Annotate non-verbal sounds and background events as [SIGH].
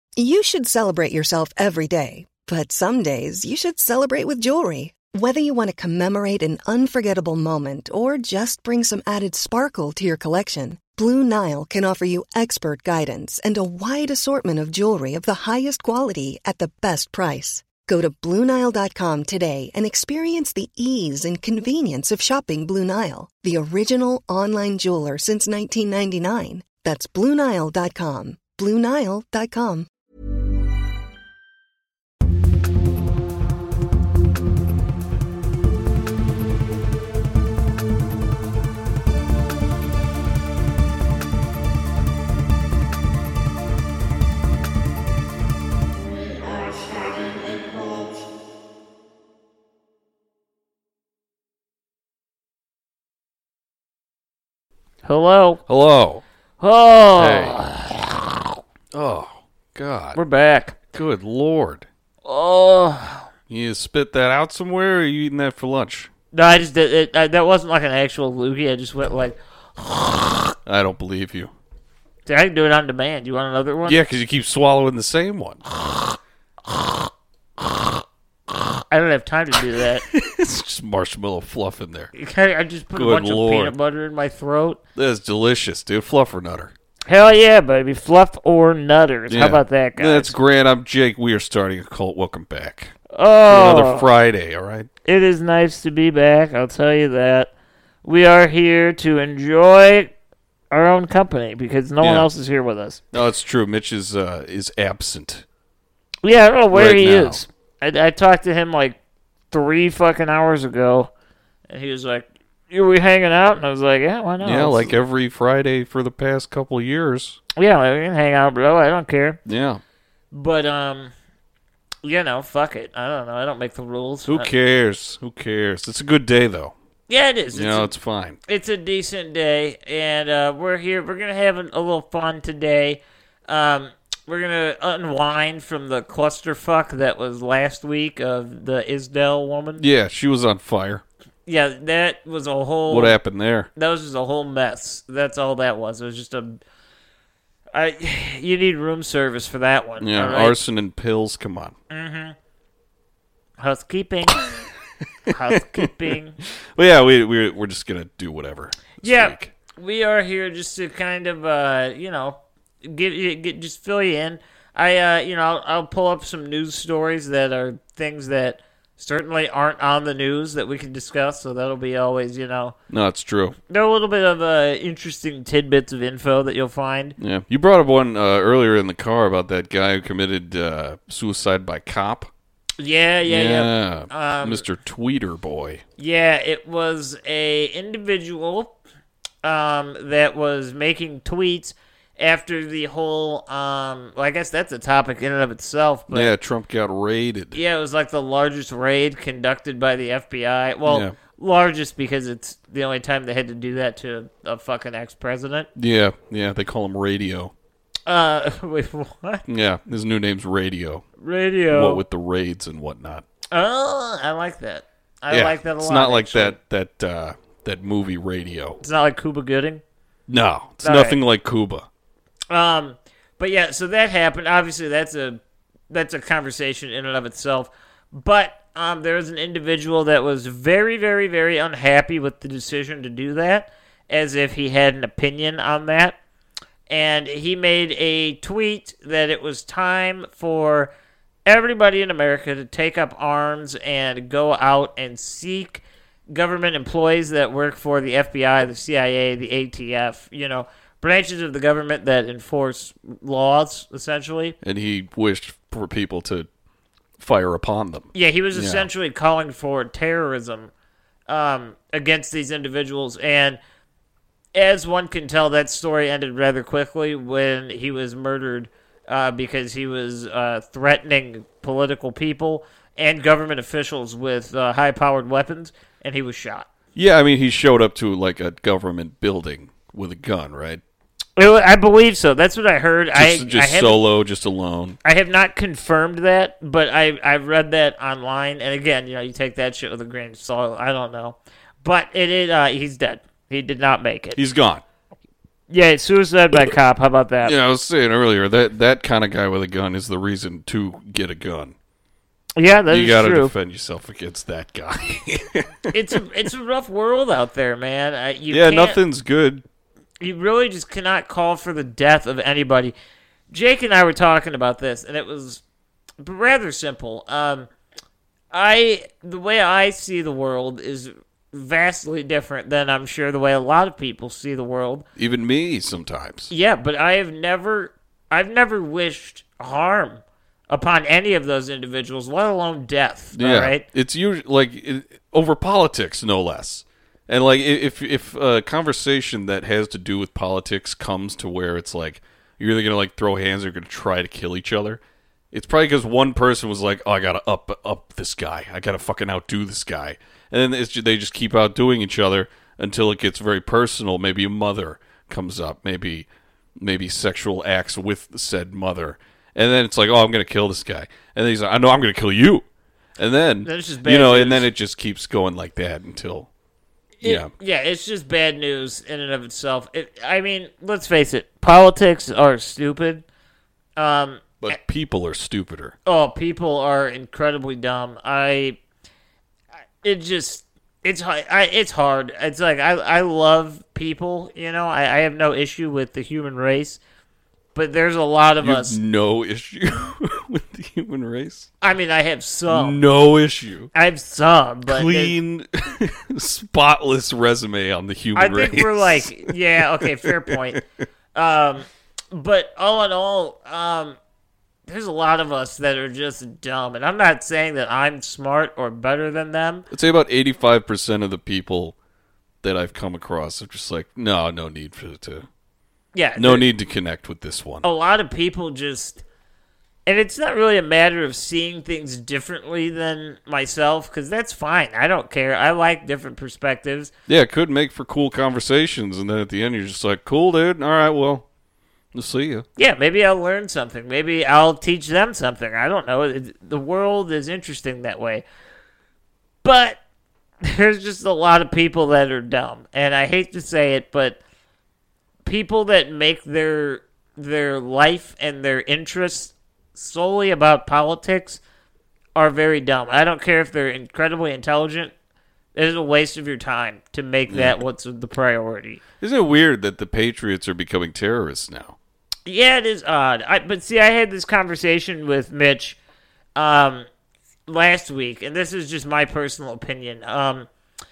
You should celebrate yourself every day, but some days you should celebrate with jewelry. Whether you want to commemorate an unforgettable moment or just bring some added sparkle to your collection, Blue Nile can offer you expert guidance and a wide assortment of jewelry of the highest quality at the best price. Go to BlueNile.com today and experience the ease and convenience of shopping Blue Nile, the original online jeweler since 1999. That's BlueNile.com. BlueNile.com. Hello. Hello. Oh, Hey. Oh, God. we're back. Good Lord. Oh, You spit that out somewhere or are you eating that for lunch? no, I just did it. I, that wasn't like an actual loogie. I just went like, I don't believe you. see, I can do it on demand. You want another one? Yeah, because you keep swallowing the same one. I don't have time to do [LAUGHS] that. It's just marshmallow fluff in there. Okay, I just put Good a bunch Lord. of peanut butter in my throat. That's delicious, dude. Fluffer nutter. Hell yeah, baby! Fluff or nutters? Yeah. How about that, guys? That's Grant. I'm Jake. We are starting a cult. Welcome back. oh, Another Friday, all right? it is nice to be back. I'll tell you that. We are here to enjoy our own company because no one Yeah. else is here with us. No, it's true. Mitch is uh, is absent. Yeah, I don't know where Right he now. is. I, I talked to him like three fucking hours ago, and he was like, "Are we hanging out?" And I was like, "Yeah, why not?" yeah, Let's- like every Friday for the past couple years. yeah, we can hang out, bro. I don't care. Yeah. But um, you know, fuck it. I don't know. I don't make the rules. Who Uh, cares? Who cares? It's a good day, though. yeah, it is. It's, You know, a, it's fine. it's a decent day, and uh, we're here. We're gonna have a, a little fun today. Um, we're gonna unwind from the clusterfuck that was last week of the Isdell woman. Yeah, she was on fire. Yeah, that was a whole. What happened there? That was just a whole mess. That's all that was. It was just a. I, [SIGHS] you need room service for that one. Yeah, all right? arson and pills. Come on. housekeeping, housekeeping. Well, yeah, we we're, we're just gonna do whatever. this Yeah, week. we are here just to kind of, uh, you know, give you get, just fill you in. I, uh, you know, I'll, I'll pull up some news stories that are things that certainly aren't on the news that we can discuss. So that'll be always, you know, No, it's true. there are a little bit of uh, interesting tidbits of info that you'll find. Yeah, you brought up one uh, earlier in the car about that guy who committed uh, suicide by cop. Yeah, yeah, yeah. Um, Yeah, Mr. Tweeter Boy. Yeah, it was a individual um, that was making tweets after the whole. Um, well, I guess that's a topic in and of itself, but yeah, Trump got raided. yeah, it was like the largest raid conducted by the FBI. Well, Yeah. largest because it's the only time they had to do that to a fucking ex president. yeah, yeah, They call him Radio. Uh, [LAUGHS] wait, what? Yeah, his new name's Radio. Radio? What with the raids and whatnot. oh, I like that. I yeah, like that a lot. It's not like actually. that that uh, that movie Radio. It's not like Cuba Gooding. No, it's All right. nothing like Cuba. Um, but yeah, so that happened. Obviously, that's a that's a conversation in and of itself. But um, there was an individual that was very, very, very unhappy with the decision to do that, as if he had an opinion on that. And he made a tweet that it was time for everybody in America to take up arms and go out and seek government employees that work for the FBI, the CIA, the ATF, you know, branches of the government that enforce laws, essentially. and he wished for people to fire upon them. Yeah, he was essentially calling for terrorism um, against these individuals. And as one can tell, that story ended rather quickly when he was murdered uh, because he was uh, threatening political people and government officials with uh, high powered weapons, and he was shot. Yeah, I mean, he showed up to like a government building with a gun, right? It wa- I believe so. That's what I heard. I, Just, just I haven't- solo, just alone. I have not confirmed that, but I I read that online. And again, you know, you take that shit with a grain of salt. I don't know, but it is. Uh, he's dead. He did not make it. He's gone. Yeah, suicide by cop. How about that? Yeah, I was saying earlier that that kind of guy with a gun is the reason to get a gun. Yeah, that is you gotta true. defend yourself against that guy. It's a it's a rough world out there, man. Uh, you [LAUGHS] yeah, can't- nothing's good. You really just cannot call for the death of anybody. Jake and I were talking about this, and it was rather simple. Um, I the way I see the world is vastly different than I'm sure the way a lot of people see the world. Even me sometimes. Yeah, but I have never I've never wished harm upon any of those individuals, let alone death. All right. It's usually like it, over politics, no less. And like i- if if a conversation that has to do with politics comes to where it's like you're either gonna like throw hands or you're gonna try to kill each other, it's probably because one person was like, "Oh, I gotta up up this guy. I gotta fucking outdo this guy," and then it's ju- they just keep outdoing each other until it gets very personal. Maybe a mother comes up. Maybe maybe sexual acts with said mother. And then it's like, oh, I'm gonna kill this guy. And then he's like, I know I'm gonna kill you. And then That's just bad you know, news. and then it just keeps going like that until yeah. Yeah, it's just bad news in and of itself. It, I mean, let's face it, politics are stupid. Um, But people are stupider. oh, people are incredibly dumb. I, I- it just, it's hi- I, it's hard. It's like I, I love people. You know, I, I have no issue with the human race, but there's a lot of You have us. no issue [LAUGHS] with the human race. I mean, I have some. No issue. I have some, but it- Clean, [LAUGHS] spotless resume on the human I race. think we're like, yeah, okay, fair [LAUGHS] point. Um, but all in all, um, there's a lot of us that are just dumb, and I'm not saying that I'm smart or better than them. I'd say about eighty-five percent of the people that I've come across are just like, no, no need for to, Yeah, no there- Oh. need to connect with this one. A lot of people just, and it's not really a matter of seeing things differently than myself, because that's fine. I don't care. I like different perspectives. Yeah, it could make for cool conversations, and then at the end you're just like, "Cool, dude. All right, well, we'll see you." Yeah, maybe I'll learn something. Maybe I'll teach them something. I don't know. It, the world is interesting that way. But [LAUGHS] there's just a lot of people that are dumb. And I hate to say it, but people that make their their life and their interests solely about politics are very dumb. I don't care if they're incredibly intelligent. It is a waste of your time to make that what's the priority. Isn't it weird that the Patriots are becoming terrorists now? Yeah, it is odd. I, but see, I had this conversation with Mitch um, last week, and this is just my personal opinion. Um,